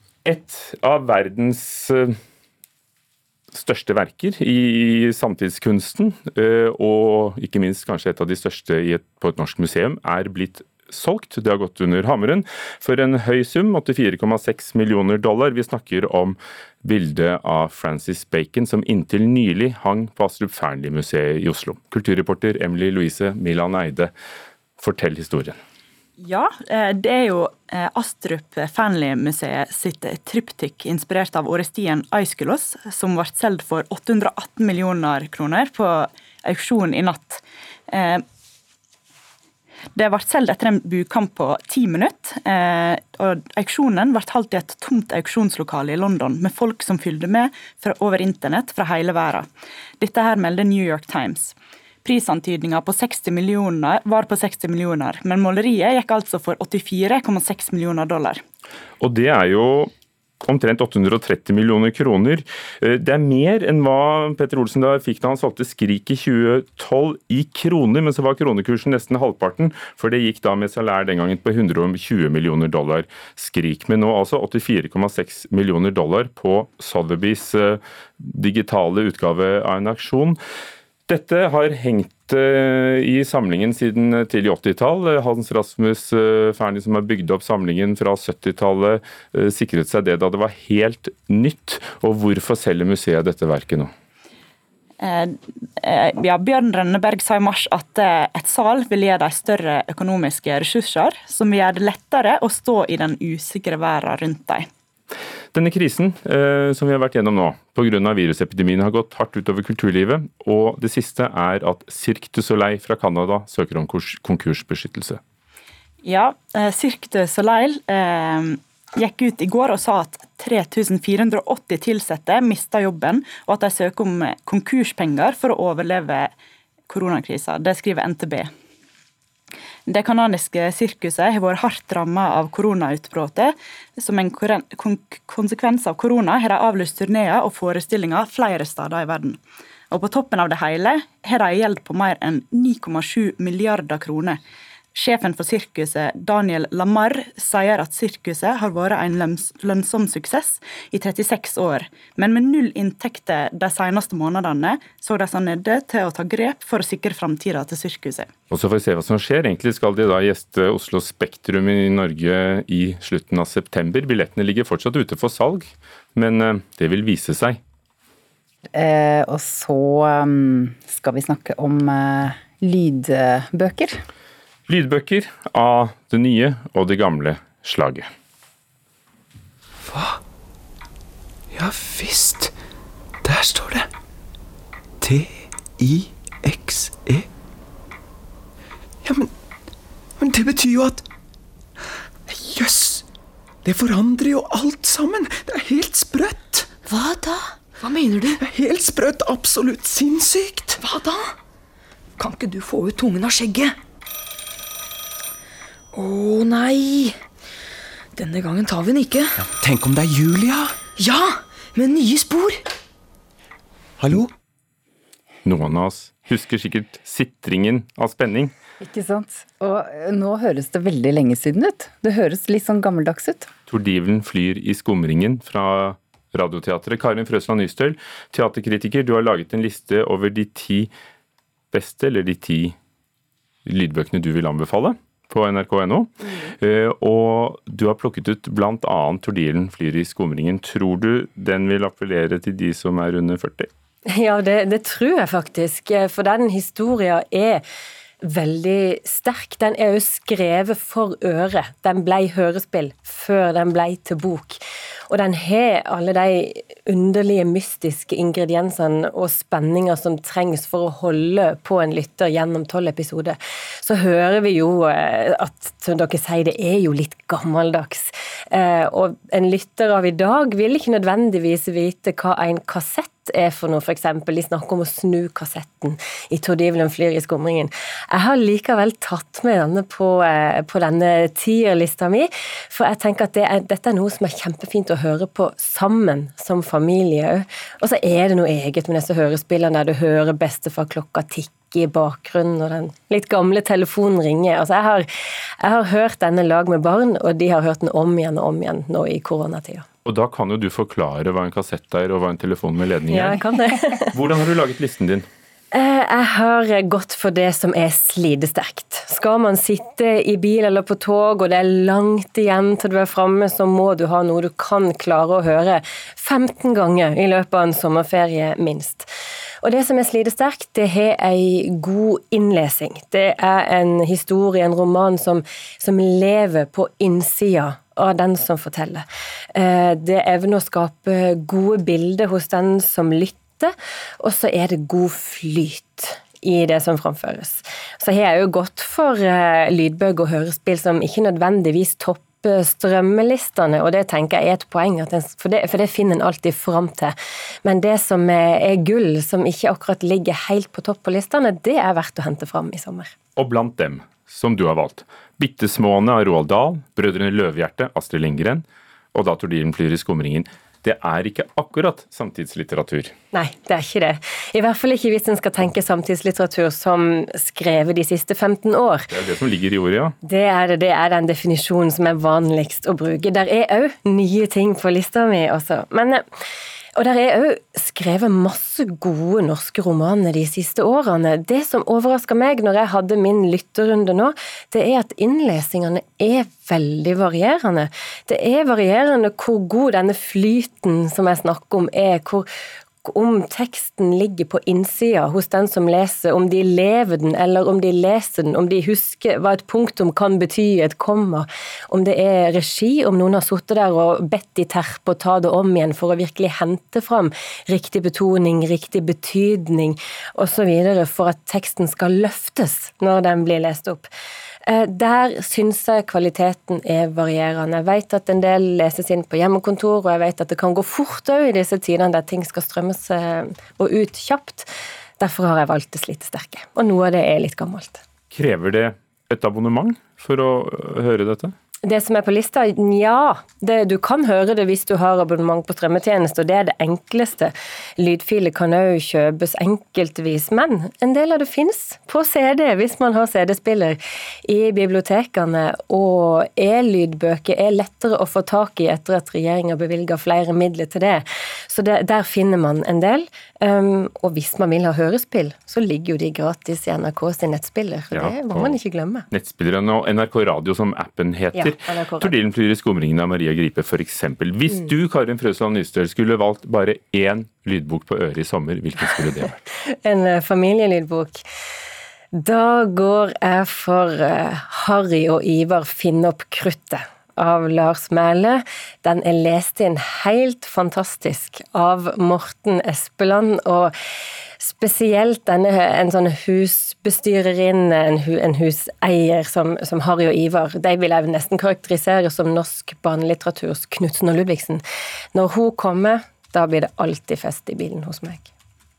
Et av verdens største verker i samtidskunsten, eh, og ikke minst kanskje et av de største et, på et norsk museum, er blitt solgt. Det har gått under hammeren for en høy sum, 84,6 millioner dollar. Vi snakker om bildet av Francis Bacon, som inntil nylig hang på Astrup Fearnley-museet i Oslo. Kulturreporter Emily Louise Milan Eide, fortell historien. Ja, eh, det er jo eh, Astrup Fearnley-museet sitt tryptikk inspirert av orestien Aiskulos, som ble solgt for 818 millioner kroner på auksjon i natt. Eh, det ble solgt etter en bukamp på ti minutter. og Auksjonen ble holdt i et tomt auksjonslokale i London, med folk som fylte med over internett fra hele verden. Dette her melder New York Times. Prisantydninga på 60 millioner var på 60 millioner, men måleriet gikk altså for 84,6 millioner dollar. Og det er jo omtrent 830 millioner kroner. Eh, det er mer enn hva Petter Olsen da fikk da han solgte Skrik i 2012 i kroner, men så var kronekursen nesten halvparten, for det gikk da med salær den gangen på 120 millioner dollar Skrik. Men nå altså 84,6 millioner dollar på Sotheby's eh, digitale utgave av en aksjon. Dette har hengt eh, i samlingen siden tidlig 80-tall. Hans Rasmus Fearnley, som har bygd opp samlingen fra 70-tallet, eh, sikret seg det da det var helt nytt. Og hvorfor selger museet dette verket nå? Ja, Bjørn Rønneberg sa i mars at et sal vil gi dem større økonomiske ressurser, som vil gjøre det lettere å stå i den usikre verden rundt dem. Denne krisen eh, som vi har vært gjennom nå pga. virusepidemien har gått hardt utover kulturlivet. Og det siste er at Cirque du Soleil fra Canada søker om konkursbeskyttelse. Ja, eh, Cirque du Soleil eh, gikk ut i går og sa at 3480 ansatte mista jobben, og at de søker om konkurspenger for å overleve koronakrisa. Det skriver NTB. Det canadiske sirkuset har vært hardt rammet av koronautbruddet. Som en konsekvens av korona har de avlyst turneer og forestillinger flere steder i verden. Og på toppen av det hele har de gjeld på mer enn 9,7 milliarder kroner. Sjefen for sirkuset, Daniel Lamar, sier at sirkuset har vært en lønnsom suksess i 36 år, men med null inntekter de seneste månedene så de seg nødde til å ta grep for å sikre framtida til sirkuset. Og så får vi se hva som skjer. Egentlig skal de da gjeste Oslo Spektrum i Norge i slutten av september. Billettene ligger fortsatt ute for salg, men eh, det vil vise seg. Eh, og så um, skal vi snakke om uh, lydbøker. Lydbøker av det nye og det gamle slaget. Hva? Ja visst. Der står det. T-I-X-E. Ja, men Men det betyr jo at Jøss! Yes, det forandrer jo alt sammen. Det er helt sprøtt. Hva da? Hva mener du? Helt sprøtt. Absolutt sinnssykt. Hva da? Kan ikke du få ut tungen av skjegget? Å oh, nei! Denne gangen tar vi den ikke. Ja, tenk om det er Julia? Ja! Med nye spor. Hallo? Noen av oss husker sikkert sitringen av spenning. Ikke sant. Og eh, nå høres det veldig lenge siden ut. Det høres litt sånn gammeldags ut. Tordivelen flyr i skumringen fra Radioteatret. Karin Frøsland Nystøl, teaterkritiker, du har laget en liste over de ti beste, eller de ti lydbøkene du vil anbefale på nrk.no. Mm. Og du har plukket ut bl.a. 'Tordilen flyr i skumringen'. Tror du den vil appellere til de som er under 40? Ja, det, det tror jeg faktisk. For den historien er veldig sterk. Den er jo skrevet for øret. Den ble hørespill før den ble til bok. Og den har alle de underlige, mystiske ingrediensene og spenninger som trengs for å holde på en lytter gjennom tolv episoder. Så hører vi jo eh, at som dere sier, det er jo litt gammeldags. Eh, og en lytter av i dag vil ikke nødvendigvis vite hva en kassett er for noe, f.eks. De snakker om å snu kassetten i Tord Ivelen flyr i skumringen. Jeg har likevel tatt med denne på, eh, på denne tierlista mi, for jeg tenker at det er, dette er noe som er kjempefint å høre på sammen som familie òg. Og så er det noe eget med disse hørespillene der du hører bestefar-klokka tikke i bakgrunnen, og den litt gamle telefonen ringer. Altså, jeg har, jeg har hørt denne lag med barn, og de har hørt den om igjen og om igjen nå i koronatida. Og da kan jo du forklare hva en kassett er, og hva en telefon med ledning er. Ja, jeg kan det. Hvordan har du laget listen din? Eh, jeg har gått for det som er slidesterkt. Skal man sitte i bil eller på tog, og det er langt igjen til du er framme, så må du ha noe du kan klare å høre 15 ganger i løpet av en sommerferie, minst. Og det som er slidesterkt, det har ei god innlesing. Det er en historie, en roman, som, som lever på innsida av den som forteller. Eh, det evner å skape gode bilder hos den som lytter, og så er det god flyt i det som framføres. Så har jeg jo gått for eh, lydbøker og hørespill som ikke nødvendigvis topper strømmelistene, og det tenker jeg er et poeng, for, det, for det finner en alltid fram til. Men det som er gull, som ikke akkurat ligger helt på topp på listene, det er verdt å hente fram i sommer. Og blant dem som du har valgt. 'Bittesmåne' av Roald Dahl, 'Brødrene Løvehjerte' Astrid Lindgren og 'Da tordilen flyr i skumringen'. Det er ikke akkurat samtidslitteratur. Nei, det er ikke det. I hvert fall ikke hvis en skal tenke samtidslitteratur som skrevet de siste 15 år. Det er det som ligger i ordet, ja. Det er det. Det er den definisjonen som er vanligst å bruke. Der er òg nye ting på lista mi også. Men Og der er òg skrevet masse gode norske romaner de siste årene. Det som overraska meg når jeg hadde min lytterunde nå, det er at innlesingene er veldig varierende. Det er varierende hvor god denne flyten som jeg snakker om er, hvor, om teksten ligger på innsida hos den som leser, om de lever den eller om de leser den, om de husker hva et punktum kan bety, et komma, om det er regi, om noen har sittet der og bedt de terpe å ta det om igjen for å virkelig hente fram riktig betoning, riktig betydning osv. for at teksten skal løftes når den blir lest opp. Eh, der syns jeg kvaliteten er varierende. Jeg vet at en del leses inn på hjemmekontor, og jeg vet at det kan gå fort òg i disse tidene der ting skal strømmes eh, og ut kjapt. Derfor har jeg valgt det slitesterke. Og noe av det er litt gammelt. Krever det et abonnement for å høre dette? Det som er på lista, nja. du kan høre det hvis du har abonnement på strømmetjeneste, og det er det enkleste. Lydfiler kan òg kjøpes enkeltvis, men en del av det fins på CD hvis man har CD-spiller i bibliotekene. Og e-lydbøker er lettere å få tak i etter at regjeringa bevilger flere midler til det. Så det, der finner man en del. Um, og hvis man vil ha hørespill, så ligger jo de gratis i NRK sin nettspiller. ja, Det må man ikke glemme. Nettspilleren og NRK Radio, som appen heter. Ja, Tordilen flyr i skumringen av Maria Gripe, f.eks. Hvis mm. du, Karin Frøsland Nystøl, skulle valgt bare én lydbok på øret i sommer, hvilken skulle det vært? en uh, familielydbok. Da går jeg for uh, Harry og Ivar finne opp kruttet av Lars Mæhle. Den er lest inn helt fantastisk av Morten Espeland. og Spesielt denne, en sånn husbestyrerinne, en, en huseier som, som, Harry og Ivar. De vil jeg nesten karakterisere som norsk barnelitteraturs Knutsen og Ludvigsen. Når hun kommer, da blir det alltid fest i bilen hos meg.